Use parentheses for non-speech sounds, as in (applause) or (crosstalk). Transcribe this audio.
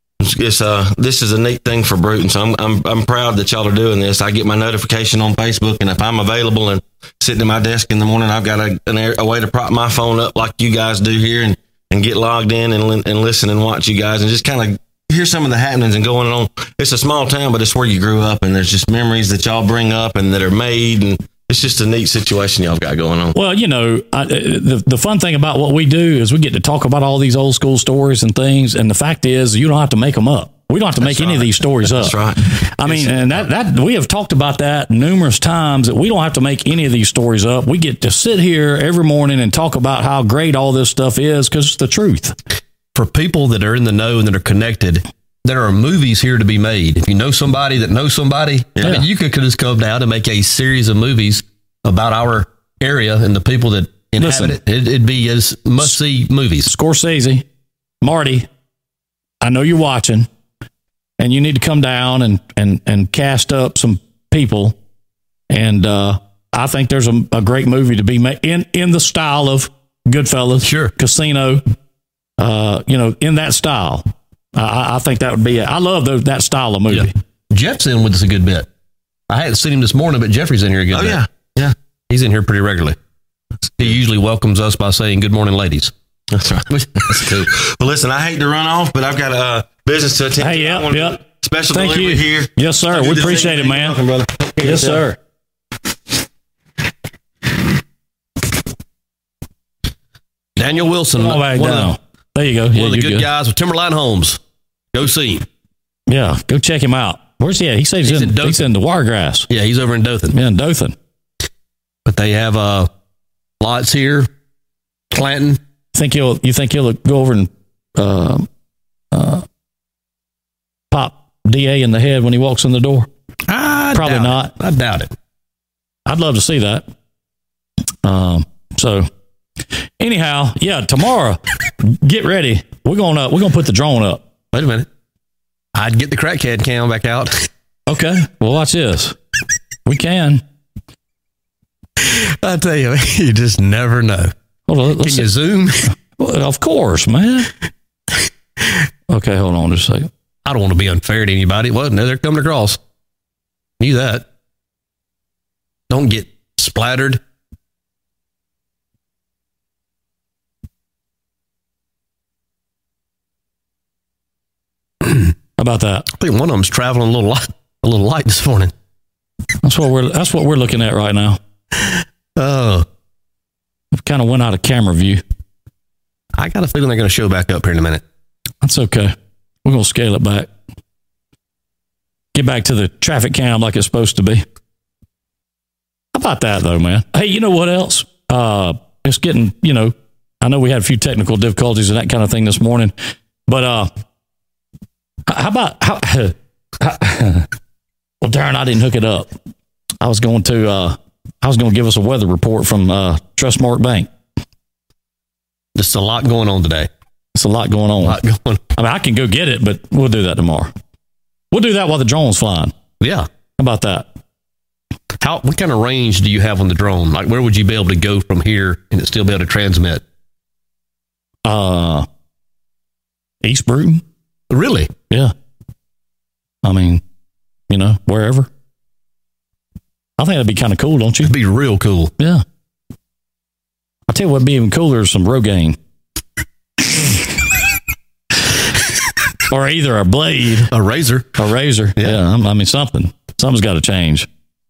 it's, it's, uh, this is a neat thing for Bruton. So I'm, I'm I'm proud that y'all are doing this. I get my notification on Facebook, and if I'm available and sitting at my desk in the morning, I've got a, an, air- a way to prop my phone up like you guys do here, and and get logged in and lin- and listen and watch you guys, and just kind of hear some of the happenings and going on. It's a small town, but it's where you grew up, and there's just memories that y'all bring up and that are made, and it's just a neat situation y'all got going on. Well, you know, I, uh, the the fun thing about what we do is we get to talk about all these old school stories and things. And the fact is, you don't have to make them up. We don't have to make any of these stories up. That's right. I mean, and that that we have talked about that numerous times that we don't have to make any of these stories up. We get to sit here every morning and talk about how great all this stuff is because it's the truth. For people that are in the know and that are connected, there are movies here to be made. If you know somebody that knows somebody, I mean, you could, could just come down and make a series of movies about our area and the people that inhabit Listen. it. it. It'd be as must see movies. Scorsese, Marty, I know you're watching, and you need to come down and and and cast up some people. And uh, I think there's a, a great movie to be made in in the style of Goodfellas, Sure. Casino. Uh, you know, in that style, I- I, I think that would be it. I love those, that style of movie. Jeff's in with us a good bit. I hadn't seen him this morning, but Jeffrey's in here a good Oh bit. yeah, yeah, He's in here pretty regularly. He usually welcomes us by saying, Good morning, ladies. that's right. That's cool. Well, listen, I hate to run off, but I've got a uh, business to attend. Hey, to. I yep, wanna- yep. Special Thank delivery you. here. Yes, sir. Do We the appreciate thing. it, man. Welcome, brother. Yes, sir. Daniel Wilson, Come on back one, down. Of, There you go. the, Oh, Yeah, one of the you good, guys with Timberline Homes. Go see him. Yeah, go check him out. Where's he at? He says he's, He's in in, Dothan. he's in the Wiregrass. Yeah, he's over in Dothan. Yeah, in Dothan. But they have uh, lots here, Clanton. think you'll you think you'll go over and uh, uh, pop da in the head when he walks in the door I Probably doubt it. not. I doubt it. i'd love to see that um so anyhow yeah tomorrow get ready we're gonna we're gonna put the drone up Wait a minute. I'd get the crackhead cam back out. okay well watch this we can (laughs) I tell you, (laughs) you just never know. hold on let's Can see. you zoom? Well, of course man okay hold on just a second I don't want to be unfair to anybody. Well, no, they're coming across. Knew that. Don't get splattered. how about that I think one of them's traveling a little light, a little light this morning. that's what we're that's what we're looking at right now Oh, I've kind of went out of camera view I got a feeling they're going to show back up here in a minute. That's okay. We're going to scale it back. Get back to the traffic cam like it's supposed to be. How about that, though, man? Hey, you know what else? Uh, it's getting, you know, I know we had a few technical difficulties and that kind of thing this morning, but uh, h- how about, how, (laughs) well, Darren, I didn't hook it up. I was going to, uh, I was going to give us a weather report from uh, Trustmark Bank. Just a lot going on today. It's a lot going on. A lot (laughs) going on. I mean, I can go get it, but we'll do that tomorrow. We'll do that while the drone's flying. How Yeah. about that? How? What kind of range do you have on the drone? Like, where would you be able to go from here and it still be able to transmit? Uh, East Bruton? Really? Yeah. I mean, you know, wherever. I think that'd be kind of cool, don't you? It'd be real cool. Yeah. I'll tell you what'd be even cooler is some Rogaine. (laughs) or either a blade A razor. a razor. Yeah, I'm- I mean something. Something's got to change.